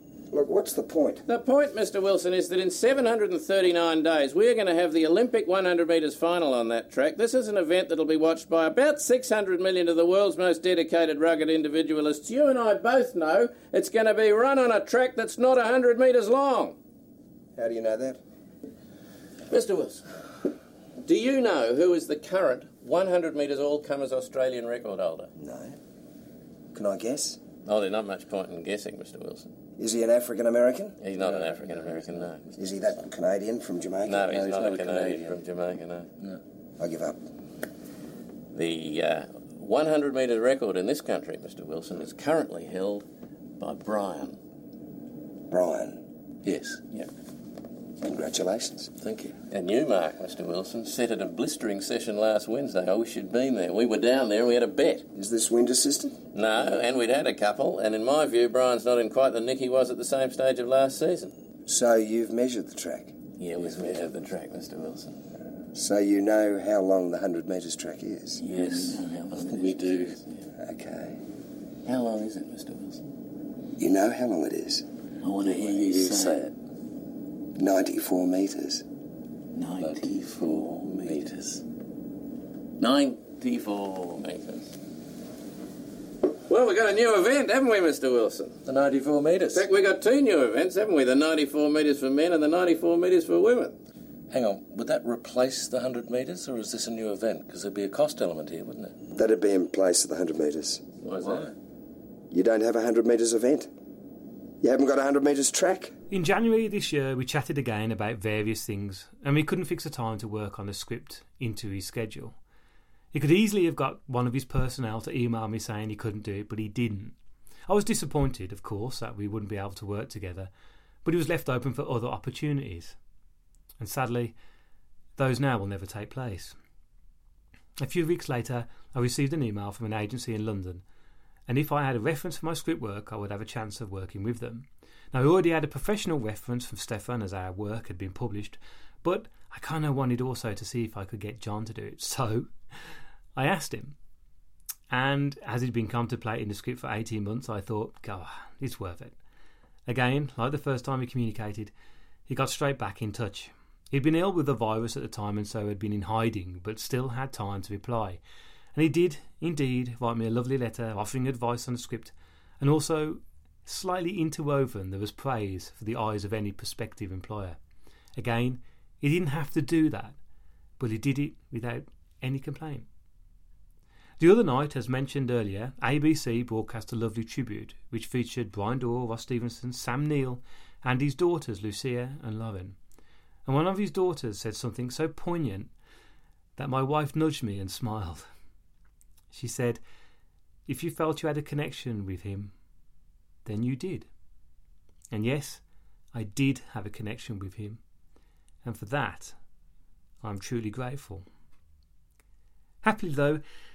Look, what's the point? The point, Mr. Wilson, is that in 739 days, we're going to have the Olympic 100 metres final on that track. This is an event that'll be watched by about 600 million of the world's most dedicated rugged individualists. You and I both know it's going to be run on a track that's not 100 metres long. How do you know that? Mr. Wilson, do you know who is the current 100 metres all comers Australian record holder? No. Can I guess? Oh, there's not much point in guessing, Mr. Wilson. Is he an African American? He's not an African American, no. Is he that Canadian from Jamaica? No, he's, not, a Canadian, from Jamaica, no. I give up. The uh, 100 metre record in this country, Mr. Wilson, is currently held by Brian. Brian, Yes. Yeah. congratulations. Thank you. And Newmark, Mr. Wilson, set at a blistering session last Wednesday. I wish you'd been there. We were down there and we had a bet. Is this wind assisted? No, and we'd had a couple, and in my view, Brian's not in quite the nick he was at the same stage of last season. So you've measured the track. Yeah, we've measured the track, Mr. Wilson. So you know how long the 100 metres track is. Yes. We do. Okay. How long is it, Mr. Wilson? You know how long it is? I want to hear you say it. 94 metres. 94 metres. 94 metres. Well, we've got a new event, haven't we, Mr. Wilson? The 94 metres. In fact, we've got two new events, haven't we? The 94 metres for men and the 94 metres for women. Hang on, would that replace the 100 metres or is this a new event? Because there'd be a cost element here, wouldn't it? That'd be in place of the 100 metres. Why is that? You don't have a 100 metres event. You haven't got a 100 metres track. In January this year, we chatted again about various things, and we couldn't fix a time to work on the script into his schedule. He could easily have got one of his personnel to email me saying he couldn't do it, but he didn't. I was disappointed, of course, that we wouldn't be able to work together, but he was left open for other opportunities. And sadly, those now will never take place. A few weeks later, I received an email from an agency in London, and if I had a reference for my script work, I would have a chance of working with them. Now, I already had a professional reference from Stefan as our work had been published, but I kind of wanted also to see if I could get John to do it. So I asked him. And as he'd been contemplating the script for 18 months, I thought, God, it's worth it. Again, like the first time he communicated, he got straight back in touch. He'd been ill with the virus at the time and so had been in hiding, but still had time to reply. And he did, indeed, write me a lovely letter offering advice on the script and also slightly interwoven there was praise for the eyes of any prospective employer. Again, he didn't have to do that, but he did it without any complaint. The other night, as mentioned earlier, ABC broadcast a lovely tribute which featured Brian Dorr, Ross Stevenson, Sam Neill, and his daughters Lucia and Lauren. And one of his daughters said something so poignant that my wife nudged me and smiled. She said, If you felt you had a connection with him, then you did. And yes, I did have a connection with him, and for that, I'm truly grateful. Happily, though,